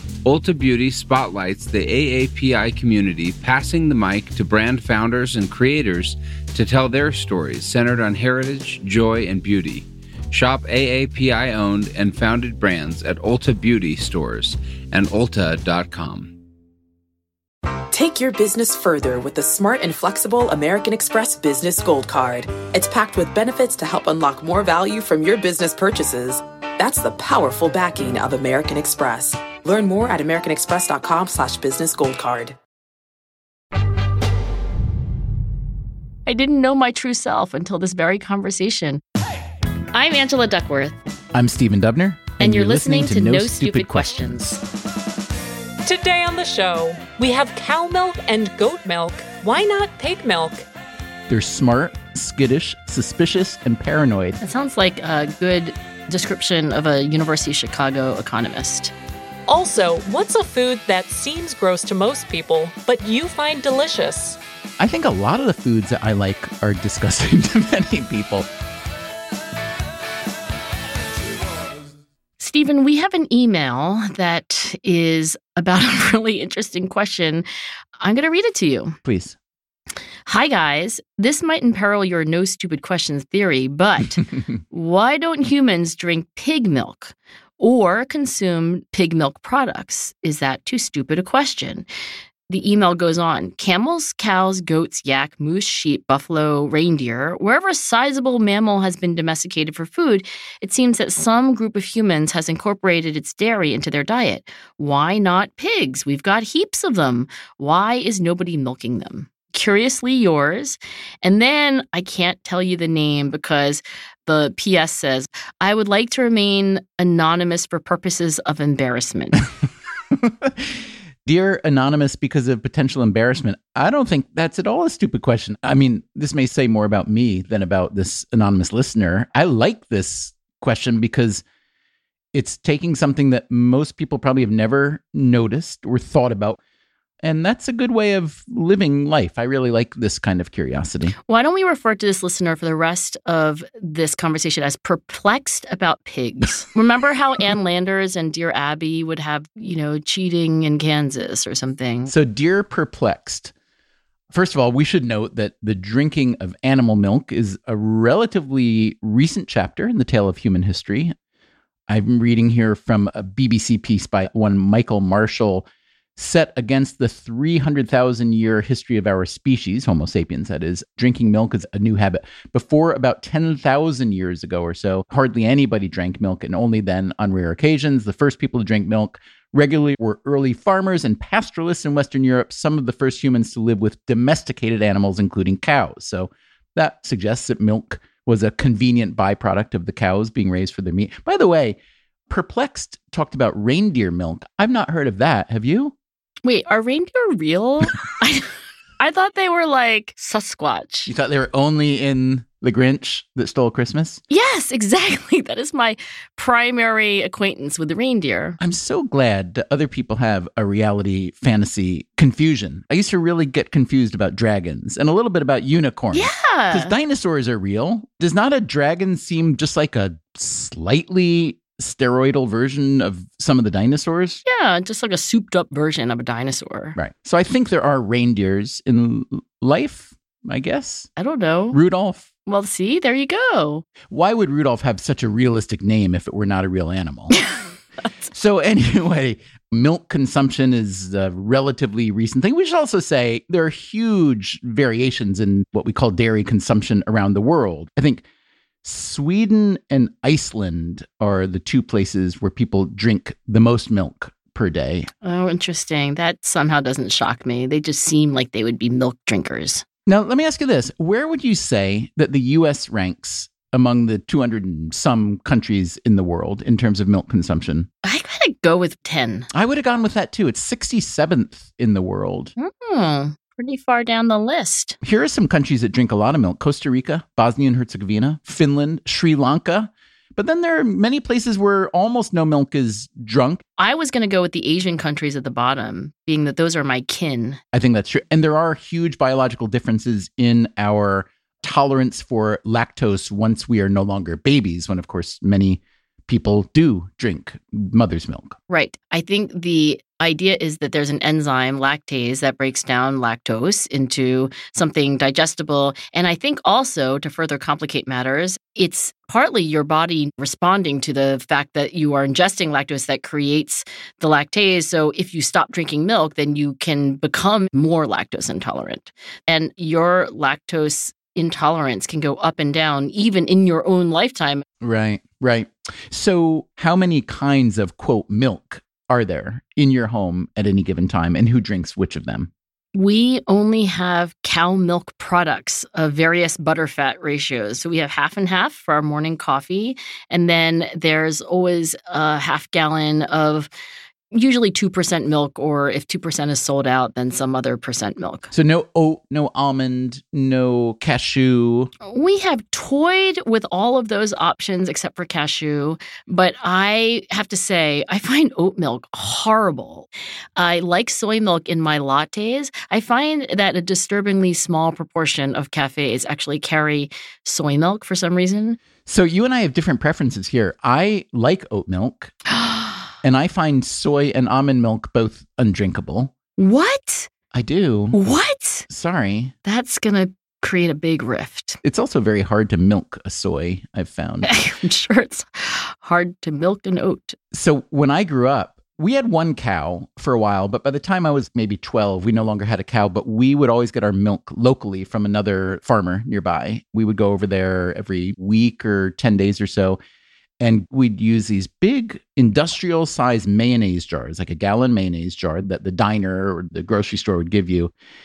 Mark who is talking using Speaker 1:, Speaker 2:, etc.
Speaker 1: Ulta Beauty spotlights the AAPI community, passing the mic to brand founders and creators to tell their stories centered on heritage, joy, and beauty. Shop AAPI owned and founded brands at Ulta Beauty stores and Ulta.com.
Speaker 2: Take your business further with the smart and flexible American Express Business Gold Card. It's packed with benefits to help unlock more value from your business purchases. That's the powerful backing of American Express. Learn more at americanexpress.com slash business gold card.
Speaker 3: I didn't know my true self until this very conversation. I'm Angela Duckworth.
Speaker 4: I'm Stephen Dubner.
Speaker 3: And, you're, listening, to, No, Stupid, Questions.
Speaker 5: Today on the show, we have cow milk and goat milk. Why not pig milk?
Speaker 4: They're smart, skittish, suspicious, and paranoid.
Speaker 3: That sounds like a good description of a University of Chicago economist.
Speaker 5: Also, what's a food that seems gross to most people, but you find delicious?
Speaker 4: I think a lot of the foods that I like are disgusting to many people.
Speaker 3: Stephen, we have an email that is about a really interesting question. I'm going to read it to you.
Speaker 4: Please.
Speaker 3: Hi, guys. This might imperil your no stupid questions theory, but why don't humans drink pig milk or consume pig milk products? Is that too stupid a question? The email goes on camels, cows, goats, yak, moose, sheep, buffalo, reindeer, wherever a sizable mammal has been domesticated for food, it seems that some group of humans has incorporated its dairy into their diet. Why not pigs? We've got heaps of them. Why is nobody milking them? Curiously yours. And then I can't tell you the name because the PS says, I would like to remain anonymous for purposes of embarrassment.
Speaker 4: Dear Anonymous, because of potential embarrassment, I don't think that's at all a stupid question. I mean, this may say more about me than about this anonymous listener. I like this question because it's taking something that most people probably have never noticed or thought about and that's a good way of living life. I really like this kind of curiosity.
Speaker 3: Why don't we refer to this listener for the rest of this conversation as perplexed about pigs? Remember how Ann Landers and Dear Abby would have, you know, cheating in Kansas or something?
Speaker 4: So, Dear Perplexed. First of all, we should note that the drinking of animal milk is a relatively recent chapter in the tale of human history. I'm reading here from a BBC piece by one Michael Marshall set against the 300,000 year history of our species, Homo sapiens, that is, drinking milk is a new habit. Before about 10,000 years ago or so, hardly anybody drank milk, and only then, on rare occasions, the first people to drink milk regularly were early farmers and pastoralists in Western Europe, some of the first humans to live with domesticated animals, including cows. So that suggests that milk was a convenient byproduct of the cows being raised for their meat. By the way, Perplexed talked about reindeer milk. I've not heard of that. Have you?
Speaker 3: Wait, are reindeer real? I, I thought they were like Sasquatch.
Speaker 4: You thought they were only in The Grinch that stole Christmas?
Speaker 3: Yes, exactly. That is my primary acquaintance with the reindeer.
Speaker 4: I'm so glad that other people have a reality fantasy confusion. I used to really get confused about dragons and a little bit about unicorns.
Speaker 3: Yeah.
Speaker 4: Because dinosaurs are real. Does not a dragon seem just like a slightly steroidal version of some of the dinosaurs.
Speaker 3: Yeah, just like a souped up version of a dinosaur.
Speaker 4: Right. So I think there are reindeers in life, I guess.
Speaker 3: I don't know.
Speaker 4: Rudolph.
Speaker 3: Well, see, there you go.
Speaker 4: Why would Rudolph have such a realistic name if it were not a real animal? so anyway, milk consumption is a relatively recent thing. We should also say there are huge variations in what we call dairy consumption around the world. I think Sweden and Iceland are the two places where people drink the most milk per day.
Speaker 3: Oh, interesting. That somehow doesn't shock me. They just seem like they would be milk drinkers.
Speaker 4: Now, let me ask you this. Where would you say that the US ranks among the 200 and some countries in the world in terms of milk consumption?
Speaker 3: I gotta go with 10.
Speaker 4: I would have gone with that too. It's 67th in the world.
Speaker 3: Hmm pretty far down the list.
Speaker 4: Here are some countries that drink a lot of milk Costa Rica, Bosnia and Herzegovina, Finland, Sri Lanka, But then there are many places where almost no milk is drunk.
Speaker 3: I was going to go with the Asian countries at the bottom, being that those are my kin.
Speaker 4: I think that's true. And there are huge biological differences in our tolerance for lactose once we are no longer babies, when, of course, many people do drink mother's milk.
Speaker 3: Right. I think the idea is that there's an enzyme, lactase, that breaks down lactose into something digestible. And I think also, to further complicate matters, it's partly your body responding to the fact that you are ingesting lactose that creates the lactase. So if you stop drinking milk, then you can become more lactose intolerant. And your lactose intolerance can go up and down even in your own lifetime.
Speaker 4: Right, right. So, how many kinds of quote milk are there in your home at any given time, and who drinks which of them?
Speaker 3: We only have cow milk products of various butterfat ratios. So we have half and half for our morning coffee. And then there's always a half gallon of usually 2% milk, or if 2% is sold out, then some other percent milk.
Speaker 4: So no oat, no almond, no cashew.
Speaker 3: We have toyed with all of those options except for cashew, but I have to say, I find oat milk horrible. I like soy milk in my lattes. I find that a disturbingly small proportion of cafes actually carry soy milk for some reason.
Speaker 4: So you and I have different preferences here. I like oat milk. and I find soy and almond milk both undrinkable.
Speaker 3: What?
Speaker 4: I do.
Speaker 3: What?
Speaker 4: Sorry.
Speaker 3: That's going to create a big rift.
Speaker 4: It's also very hard to milk a soy, I've found.
Speaker 3: I'm sure it's hard to milk an oat.
Speaker 4: So when I grew up, we had one cow for a while, but by the time I was maybe 12, we no longer had a cow, but we would always get our milk locally from another farmer nearby. We would go over there every week or 10 days or so and we'd use these big industrial size mayonnaise jars, like a gallon mayonnaise jar that the diner or the grocery store would give you.